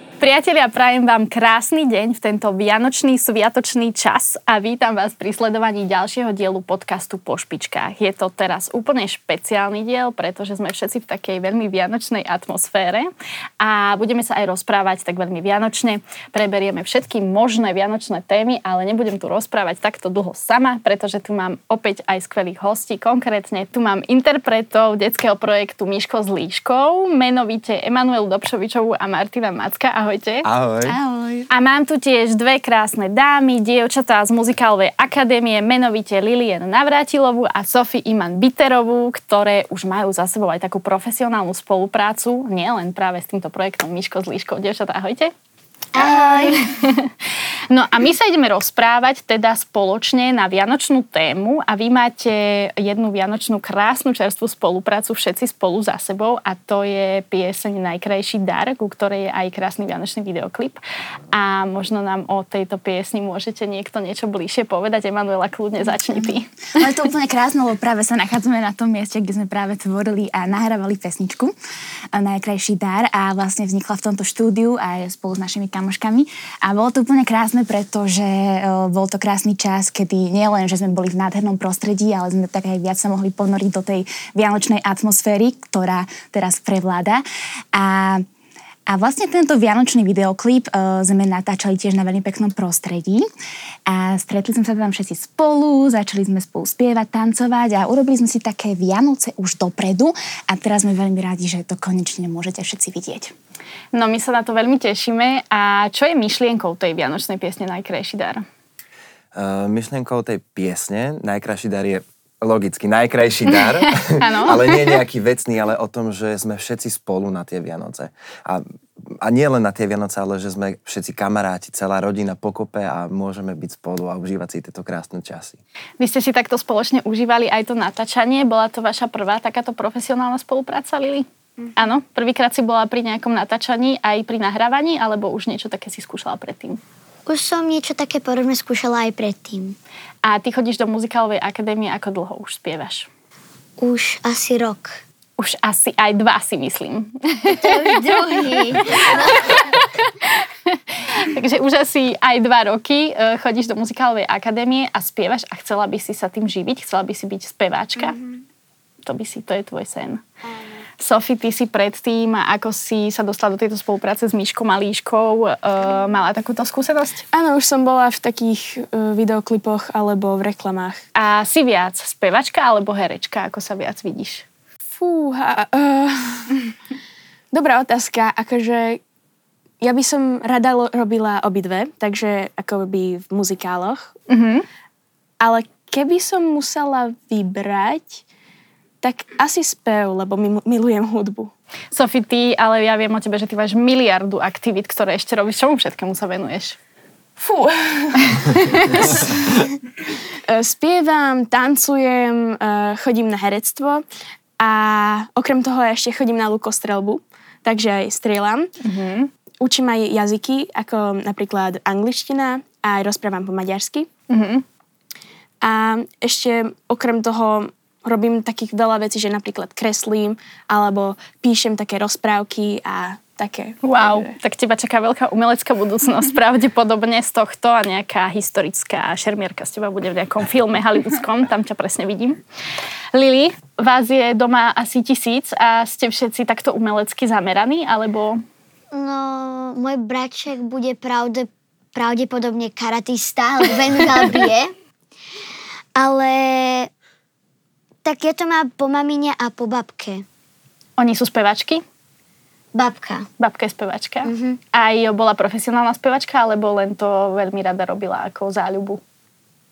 Priatelia, prajem vám krásny deň v tento vianočný sviatočný čas a vítam vás pri sledovaní ďalšieho dielu podcastu Po špičkách. Je to teraz úplne špeciálny diel, pretože sme všetci v takej veľmi vianočnej atmosfére a budeme sa aj rozprávať tak veľmi vianočne. Preberieme všetky možné vianočné témy, ale nebudem tu rozprávať takto dlho sama, pretože tu mám opäť aj skvelých hostí. Konkrétne tu mám interpretov detského projektu Miško s Líškou, menovite Emanuelu Dobšovičovú a Martina Macka. Ahojte. Ahoj. Ahoj. A mám tu tiež dve krásne dámy, dievčatá z muzikálovej akadémie, menovite Lilien Navrátilovú a Sofi Iman Biterovú, ktoré už majú za sebou aj takú profesionálnu spoluprácu, nielen práve s týmto projektom Miško s Líškou. Dievčatá, ahojte. Ahoj. No a my sa ideme rozprávať teda spoločne na vianočnú tému a vy máte jednu vianočnú krásnu čerstvú spoluprácu všetci spolu za sebou a to je pieseň Najkrajší dar, ku ktorej je aj krásny vianočný videoklip. A možno nám o tejto piesni môžete niekto niečo bližšie povedať. Emanuela, kľudne začni ty. No je to úplne krásne, lebo práve sa nachádzame na tom mieste, kde sme práve tvorili a nahrávali pesničku a Najkrajší dar a vlastne vznikla v tomto štúdiu aj spolu s našimi kamoškami. A bolo to úplne krásne, pretože e, bol to krásny čas, kedy nielen, že sme boli v nádhernom prostredí, ale sme tak aj viac sa mohli ponoriť do tej vianočnej atmosféry, ktorá teraz prevláda. A a vlastne tento vianočný videoklip uh, sme natáčali tiež na veľmi peknom prostredí a stretli sme sa tam všetci spolu, začali sme spolu spievať, tancovať a urobili sme si také Vianoce už dopredu a teraz sme veľmi radi, že to konečne môžete všetci vidieť. No my sa na to veľmi tešíme. A čo je myšlienkou tej vianočnej piesne Najkrajší dar? Uh, myšlenkou tej piesne najkrajší dar je logicky najkrajší dar, Áno. ale nie nejaký vecný, ale o tom, že sme všetci spolu na tie Vianoce. A, a nie len na tie Vianoce, ale že sme všetci kamaráti, celá rodina pokope a môžeme byť spolu a užívať si tieto krásne časy. Vy ste si takto spoločne užívali aj to natáčanie. Bola to vaša prvá takáto profesionálna spolupráca, Lili? Áno, prvýkrát si bola pri nejakom natáčaní, aj pri nahrávaní, alebo už niečo také si skúšala predtým. Už som niečo také podobné skúšala aj predtým. A ty chodíš do muzikálovej akadémie, ako dlho už spievaš? Už asi rok. Už asi aj dva si myslím. To je už druhý. Takže už asi aj dva roky e, chodíš do muzikálovej akadémie a spievaš a chcela by si sa tým živiť, chcela by si byť speváčka. To by si, to je tvoj sen. Sofi, ty si predtým, ako si sa dostala do tejto spolupráce s Myškou Malíškou, e, mala takúto skúsenosť? Áno, už som bola v takých e, videoklipoch alebo v reklamách. A si viac spevačka alebo herečka, ako sa viac vidíš? Fúha. Uh, dobrá otázka. Akože ja by som rada lo- robila obidve, takže akoby v muzikáloch. Mhm. Ale keby som musela vybrať, tak asi spev, lebo mi- milujem hudbu. Sofi, ty, ale ja viem o tebe, že ty máš miliardu aktivít, ktoré ešte robíš. Čomu všetkému sa venuješ? Fú. E, Spievam, tancujem, e, chodím na herectvo a okrem toho ešte chodím na lukostrelbu, takže aj strieľam. Učím aj jazyky, ako napríklad angličtina a aj rozprávam po maďarsky. A ešte okrem toho robím takých veľa vecí, že napríklad kreslím alebo píšem také rozprávky a také. Wow, Takže- tak teba čaká veľká umelecká budúcnosť, pravdepodobne z tohto a nejaká historická šermierka z teba bude v nejakom filme hollywoodskom, tam ťa presne vidím. Lili, vás je doma asi tisíc a ste všetci takto umelecky zameraní, alebo... No, môj braček bude pravde, pravdepodobne karatista, lebo veľmi veľmi je. Ale tak ja to mám po mamine a po babke. Oni sú spevačky? Babka. Babka je spevačka. Mm-hmm. Aj bola profesionálna spevačka, alebo len to veľmi rada robila ako záľubu.